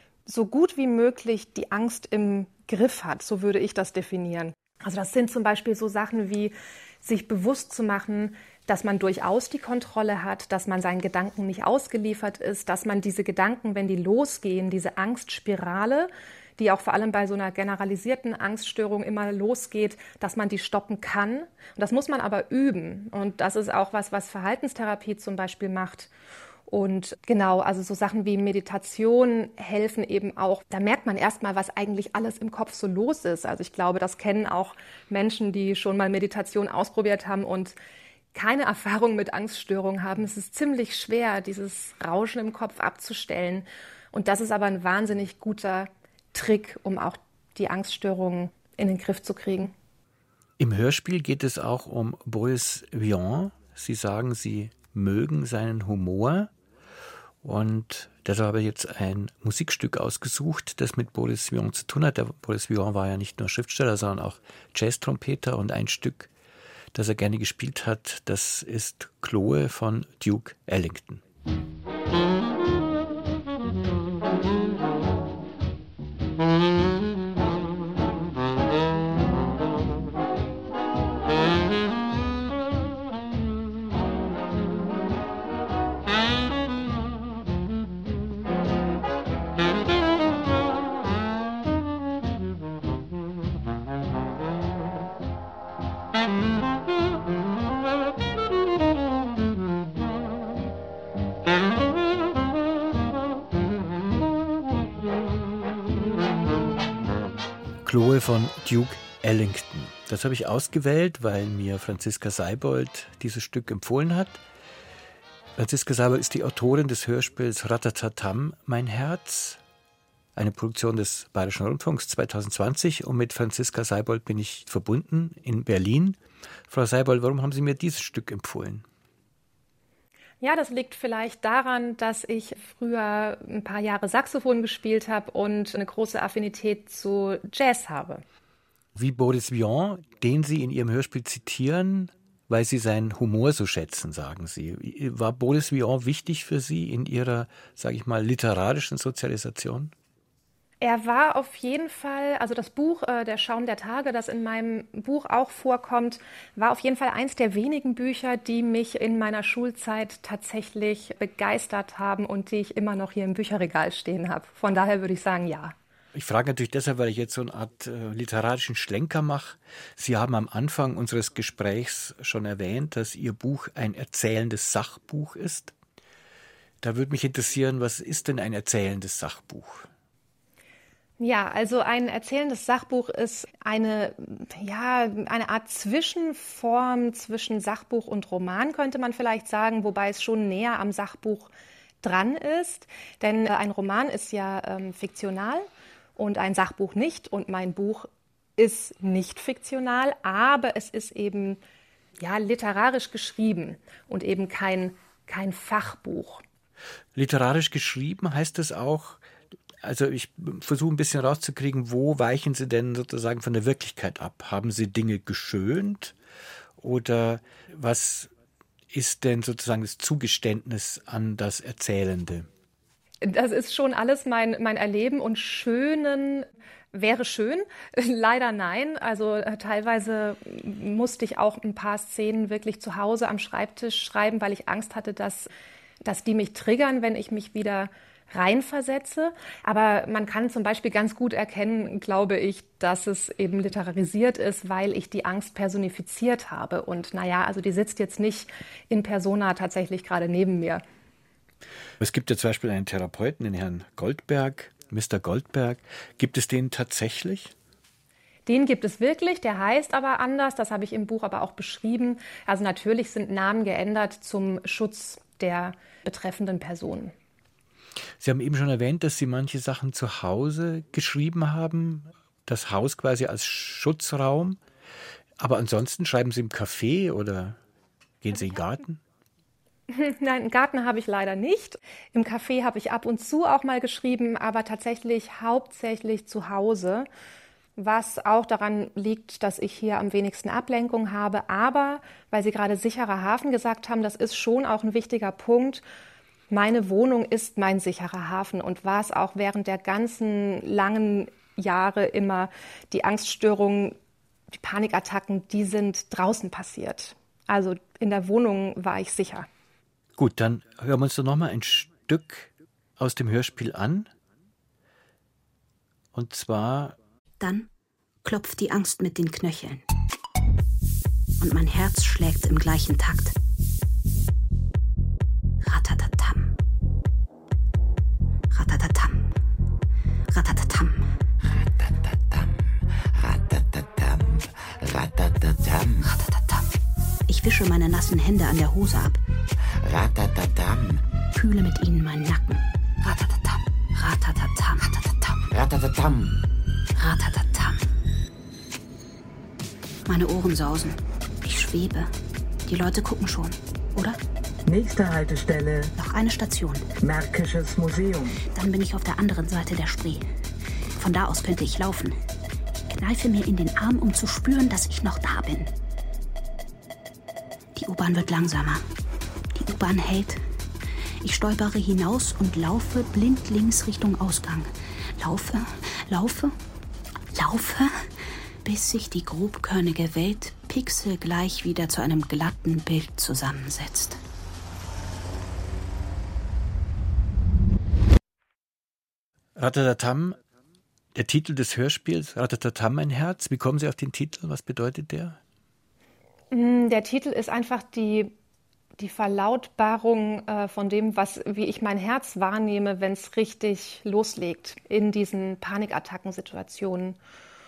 so gut wie möglich die Angst im Griff hat. So würde ich das definieren. Also das sind zum Beispiel so Sachen wie sich bewusst zu machen, dass man durchaus die Kontrolle hat, dass man seinen Gedanken nicht ausgeliefert ist, dass man diese Gedanken, wenn die losgehen, diese Angstspirale, die auch vor allem bei so einer generalisierten Angststörung immer losgeht, dass man die stoppen kann. Und das muss man aber üben. Und das ist auch was, was Verhaltenstherapie zum Beispiel macht. Und genau, also so Sachen wie Meditation helfen eben auch. Da merkt man erstmal, was eigentlich alles im Kopf so los ist. Also ich glaube, das kennen auch Menschen, die schon mal Meditation ausprobiert haben und keine Erfahrung mit Angststörungen haben. Es ist ziemlich schwer, dieses Rauschen im Kopf abzustellen. Und das ist aber ein wahnsinnig guter Trick, um auch die Angststörungen in den Griff zu kriegen. Im Hörspiel geht es auch um Boris Vian. Sie sagen, Sie mögen seinen Humor. Und deshalb habe ich jetzt ein Musikstück ausgesucht, das mit Boris Vian zu tun hat. Der Boris Vian war ja nicht nur Schriftsteller, sondern auch Jazz-Trompeter und ein Stück, das er gerne gespielt hat, das ist Chloe von Duke Ellington. Chloe von Duke Ellington. Das habe ich ausgewählt, weil mir Franziska Seibold dieses Stück empfohlen hat. Franziska Seibold ist die Autorin des Hörspiels Ratatatam, Mein Herz, eine Produktion des Bayerischen Rundfunks 2020 und mit Franziska Seibold bin ich verbunden in Berlin. Frau Seibold, warum haben Sie mir dieses Stück empfohlen? Ja, das liegt vielleicht daran, dass ich früher ein paar Jahre Saxophon gespielt habe und eine große Affinität zu Jazz habe. Wie Boris Vian, den Sie in Ihrem Hörspiel zitieren, weil Sie seinen Humor so schätzen, sagen Sie. War Boris Vian wichtig für Sie in Ihrer, sage ich mal, literarischen Sozialisation? Er war auf jeden Fall, also das Buch äh, Der Schaum der Tage, das in meinem Buch auch vorkommt, war auf jeden Fall eins der wenigen Bücher, die mich in meiner Schulzeit tatsächlich begeistert haben und die ich immer noch hier im Bücherregal stehen habe. Von daher würde ich sagen, ja. Ich frage natürlich deshalb, weil ich jetzt so eine Art äh, literarischen Schlenker mache. Sie haben am Anfang unseres Gesprächs schon erwähnt, dass Ihr Buch ein erzählendes Sachbuch ist. Da würde mich interessieren, was ist denn ein erzählendes Sachbuch? Ja, also ein erzählendes Sachbuch ist eine, ja, eine Art Zwischenform zwischen Sachbuch und Roman, könnte man vielleicht sagen, wobei es schon näher am Sachbuch dran ist. Denn äh, ein Roman ist ja ähm, fiktional und ein Sachbuch nicht. Und mein Buch ist nicht fiktional, aber es ist eben ja, literarisch geschrieben und eben kein, kein Fachbuch. Literarisch geschrieben heißt es auch, also ich versuche ein bisschen rauszukriegen, wo weichen Sie denn sozusagen von der Wirklichkeit ab? Haben Sie Dinge geschönt oder was ist denn sozusagen das Zugeständnis an das Erzählende? Das ist schon alles mein, mein Erleben und Schönen wäre schön. Leider nein. Also äh, teilweise musste ich auch ein paar Szenen wirklich zu Hause am Schreibtisch schreiben, weil ich Angst hatte, dass, dass die mich triggern, wenn ich mich wieder reinversetze. Aber man kann zum Beispiel ganz gut erkennen, glaube ich, dass es eben literarisiert ist, weil ich die Angst personifiziert habe. Und naja, also die sitzt jetzt nicht in Persona tatsächlich gerade neben mir. Es gibt ja zum Beispiel einen Therapeuten, den Herrn Goldberg, Mr. Goldberg. Gibt es den tatsächlich? Den gibt es wirklich, der heißt aber anders, das habe ich im Buch aber auch beschrieben. Also natürlich sind Namen geändert zum Schutz der betreffenden Personen. Sie haben eben schon erwähnt, dass Sie manche Sachen zu Hause geschrieben haben, das Haus quasi als Schutzraum. Aber ansonsten schreiben Sie im Café oder gehen Sie in den Garten? Nein, einen Garten habe ich leider nicht. Im Café habe ich ab und zu auch mal geschrieben, aber tatsächlich hauptsächlich zu Hause, was auch daran liegt, dass ich hier am wenigsten Ablenkung habe. Aber, weil Sie gerade sicherer Hafen gesagt haben, das ist schon auch ein wichtiger Punkt. Meine Wohnung ist mein sicherer Hafen und war es auch während der ganzen langen Jahre immer. Die Angststörungen, die Panikattacken, die sind draußen passiert. Also in der Wohnung war ich sicher. Gut, dann hören wir uns doch noch mal ein Stück aus dem Hörspiel an. Und zwar. Dann klopft die Angst mit den Knöcheln. Und mein Herz schlägt im gleichen Takt. Wische meine nassen Hände an der Hose ab. Ratatatam. Fühle mit ihnen meinen Nacken. Ratatatam. Ratatatam. Ratatatam. Ratatatam. Ratatatam. Meine Ohren sausen. Ich schwebe. Die Leute gucken schon, oder? Nächste Haltestelle, Noch eine Station. Märkisches Museum. Dann bin ich auf der anderen Seite der Spree. Von da aus könnte ich laufen. Ich kneife mir in den Arm, um zu spüren, dass ich noch da bin. Die U-Bahn wird langsamer. Die U-Bahn hält. Ich stolpere hinaus und laufe blindlings Richtung Ausgang. Laufe, laufe, laufe, bis sich die grobkörnige Welt pixelgleich wieder zu einem glatten Bild zusammensetzt. Ratatatam, der Titel des Hörspiels, Ratatatam, mein Herz. Wie kommen Sie auf den Titel? Was bedeutet der? Mm, Der Titel ist einfach die, die Verlautbarung äh, von dem, was, wie ich mein Herz wahrnehme, wenn es richtig loslegt in diesen Panikattackensituationen.